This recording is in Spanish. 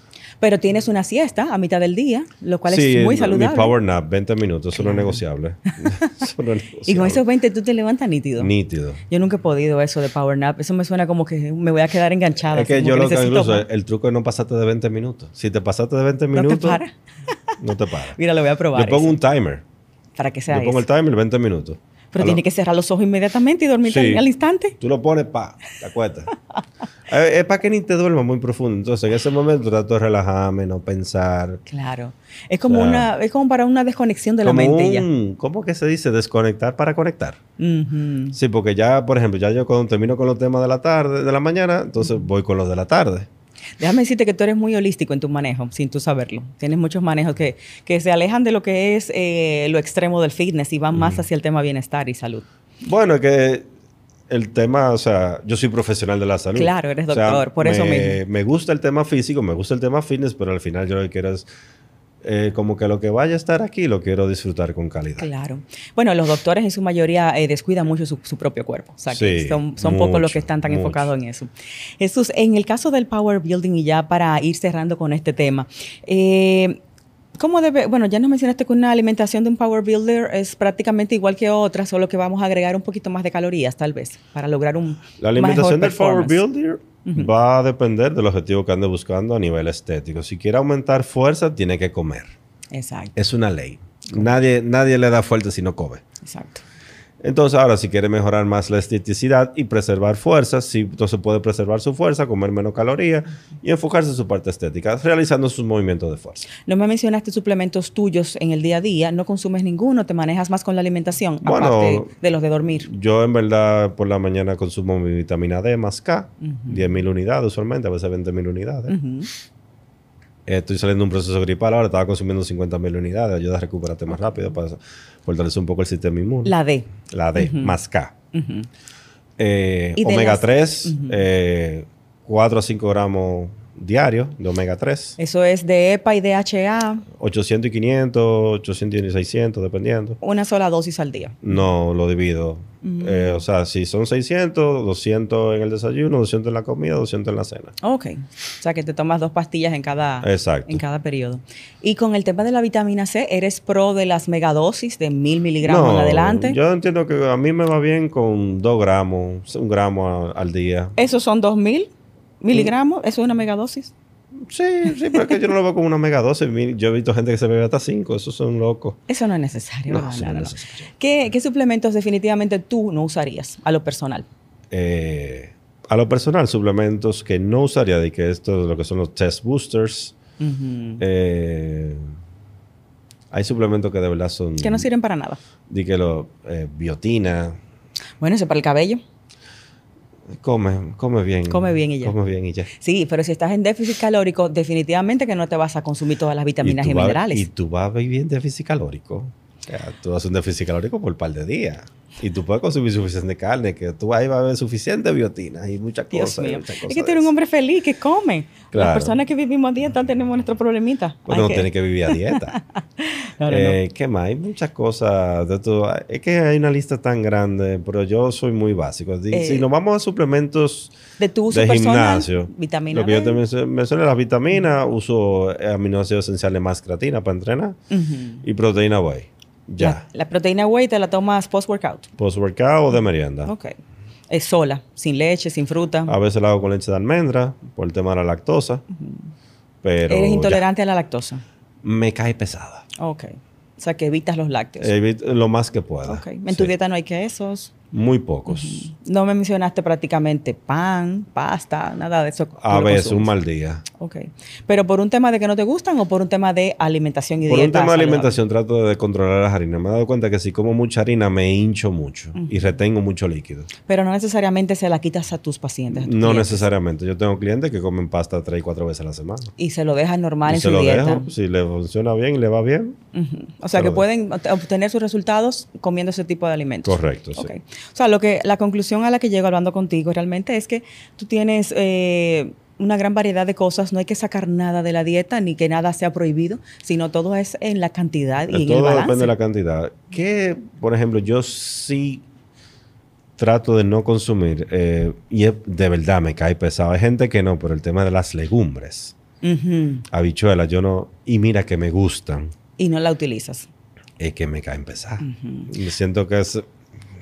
Pero tienes una siesta a mitad del día, lo cual Sí, es muy mi- saludable. Mi power nap, 20 minutos, eso no es Claro. negociable. Eso no es y con negociable. esos 20 tú te levantas nítido. Nítido. yo nunca he podido eso de power nap. Eso me suena como que me voy a quedar enganchada. Es que como yo lo que necesito incluso, más. el truco es no pasarte de 20 minutos. Si te pasaste de 20 ¿No te minutos, para? no te para. Mira, lo voy a probar. Yo pongo eso, un timer. para que sea Yo pongo el eso. timer 20 minutos. Pero A tiene lo- que cerrar los ojos inmediatamente y dormir Sí. también al instante. Tú lo pones, pa, te acuestas. Eh, es para que ni te duermas muy profundo. Entonces, en ese momento trato de relajarme, no pensar. Claro. Es como Claro. una, es como para una desconexión de la Como mente y ya. un- ¿Cómo que se dice? Desconectar para conectar. Ujú. Sí, porque ya, por ejemplo, ya yo cuando termino con los temas de la tarde, de la mañana, entonces voy con los de la tarde. Déjame decirte que tú eres muy holístico en tu manejo, sin tú saberlo. Tienes muchos manejos que, que se alejan de lo que es eh, lo extremo del fitness y van más hacia el tema bienestar y salud. Bueno, que el tema, o sea, yo soy profesional de la salud. Claro, eres O sea, doctor, por eso me, mismo. Me gusta el tema físico, me gusta el tema fitness, pero al final yo lo que quiero es eh, como que lo que vaya a estar aquí lo quiero disfrutar con calidad. Claro. Bueno, los doctores en su mayoría eh, descuidan mucho su, su propio cuerpo. O sea, que Sí, son, son pocos los que mucho, están tan mucho. enfocados en eso. Jesús, en el caso del power building y ya para ir cerrando con este tema, eh, ¿cómo debe? Bueno, ya nos mencionaste que una alimentación de un power builder es prácticamente igual que otra, solo que vamos a agregar un poquito más de calorías, tal vez, para lograr un. La mejor alimentación del Power performance. Builder Ujú. va a depender del objetivo que ande buscando a nivel estético. Si quiere aumentar fuerza, tiene que comer. Exacto, Es una ley. Nadie, nadie le da fuerza si no come. exacto. Entonces, ahora, si quiere mejorar más la esteticidad y preservar fuerza, sí, entonces puede preservar su fuerza, comer menos calorías y enfocarse en su parte estética, realizando sus movimientos de fuerza. No me mencionaste suplementos tuyos en el día a día, no consumes ninguno, te manejas más con la alimentación, Bueno, aparte de los de dormir. Yo, en verdad, por la mañana consumo mi vitamina D más K, Ujú. Mm. 10.000 unidades usualmente, a veces 20.000 unidades. Ujú. Eh, Estoy saliendo de un proceso gripal ahora, estaba consumiendo 50.000 unidades, ayuda a recuperarte más rápido para fortalecer un poco el sistema inmune. La D. La D, más K. Ujú. Eh, Y de omega las- 3, Ujú. 4 a 5 gramos diarios de omega 3. Eso es de EPA y DHA, 800 800 y 500, 800 y 600, dependiendo. una sola dosis al día. No, lo divido. Eh, o sea, si son 600, 200 en el desayuno, 200 en la comida, 200 en la cena. Ok. O sea que te tomas dos pastillas en cada, Exacto. en cada periodo. Y con el tema de la vitamina C, ¿eres pro de las megadosis de mil miligramos en No, adelante? Yo entiendo que a mí me va bien con 2 gramos, un gramo a- al día. ¿Esos son dos mil miligramos? ¿Eso es una megadosis? Sí, sí, pero es que yo no lo veo como una mega 12. Mi- Yo he visto gente que se bebe hasta 5, esos son locos. Eso no es necesario. No, ¿verdad? eso no No, es no, no. necesario. ¿Qué, qué suplementos definitivamente tú no usarías a lo personal? Eh, a lo personal, suplementos que no usaría, de que esto es lo que son los test boosters. Ujú. Eh, hay suplementos que de verdad son. Que no sirven para nada. Di que lo. eh, biotina. Bueno, eso para el cabello. Come, come bien. Come bien y ya. Come bien y ya. Sí, pero si estás en déficit calórico, definitivamente que no te vas a consumir todas las vitaminas y, tú vas- minerales. y tú vas a vivir en déficit calórico. Ya, tú haces un déficit calórico por un par de días. Y tú puedes consumir suficiente carne, que tú ahí vas a ver suficiente biotina y muchas Dios cosas. y mío. muchas es cosas que de tú eres un eso. hombre feliz que come. Las Claro. personas que vivimos a dieta tenemos nuestro problemita. Hay Bueno, no que- tienes que vivir a dieta. No, no, no. Eh, ¿Qué más? Hay muchas cosas. De todo. Es que hay una lista tan grande, pero yo soy muy básico. Di- Eh, si nos vamos a suplementos de tu uso de personal, gimnasio, vitamina lo que yo D. te menc- mencioné, las vitaminas, uso eh, aminoácidos esenciales más creatina para entrenar Ujú. y proteína whey. Ya. La, la proteína whey te la tomas post-workout. Post-workout o de merienda. Ok. Es sola, sin leche, sin fruta. A veces la hago con leche de almendra por el tema de la lactosa. Pero Eres ya. intolerante a la lactosa. Me cae pesada. Ok. O sea, que evitas los lácteos. Evito lo más que pueda. ok. En tu Ah, Sí. dieta no hay quesos. Muy pocos. No me mencionaste prácticamente pan, pasta, nada de eso. tú A lo veces, un consumes. mal día. Ok. Pero por un tema de que no te gustan o por un tema de alimentación y Por dieta un tema de saludable? alimentación trato de controlar las harinas. Me he dado cuenta que si como mucha harina me hincho mucho y retengo mucho líquido. Pero no necesariamente se la quitas a tus pacientes. a tus No clientes. necesariamente. Yo tengo clientes que comen pasta tres y cuatro veces a la semana. Y se lo dejas normal Y en se su lo dieta. dejo. Si le funciona bien y le va bien, Ujú. O sea, Se que lo dejo. pueden ot- obtener sus resultados comiendo ese tipo de alimentos. correcto. sí. Ok. O sea, lo que, la conclusión a la que llego hablando contigo realmente es que tú tienes eh, una gran variedad de cosas, no hay que sacar nada de la dieta ni que nada sea prohibido, sino todo es en la cantidad y en el Todo balance. depende de la cantidad. Que, por ejemplo, yo sí trato de no consumir eh, y es- de verdad me cae pesado. Hay gente que no, por el tema de las legumbres, Ujú. habichuelas, yo no. Y mira que me gustan, Y no la utilizas. es que me caen pesadas. Y Siento que es.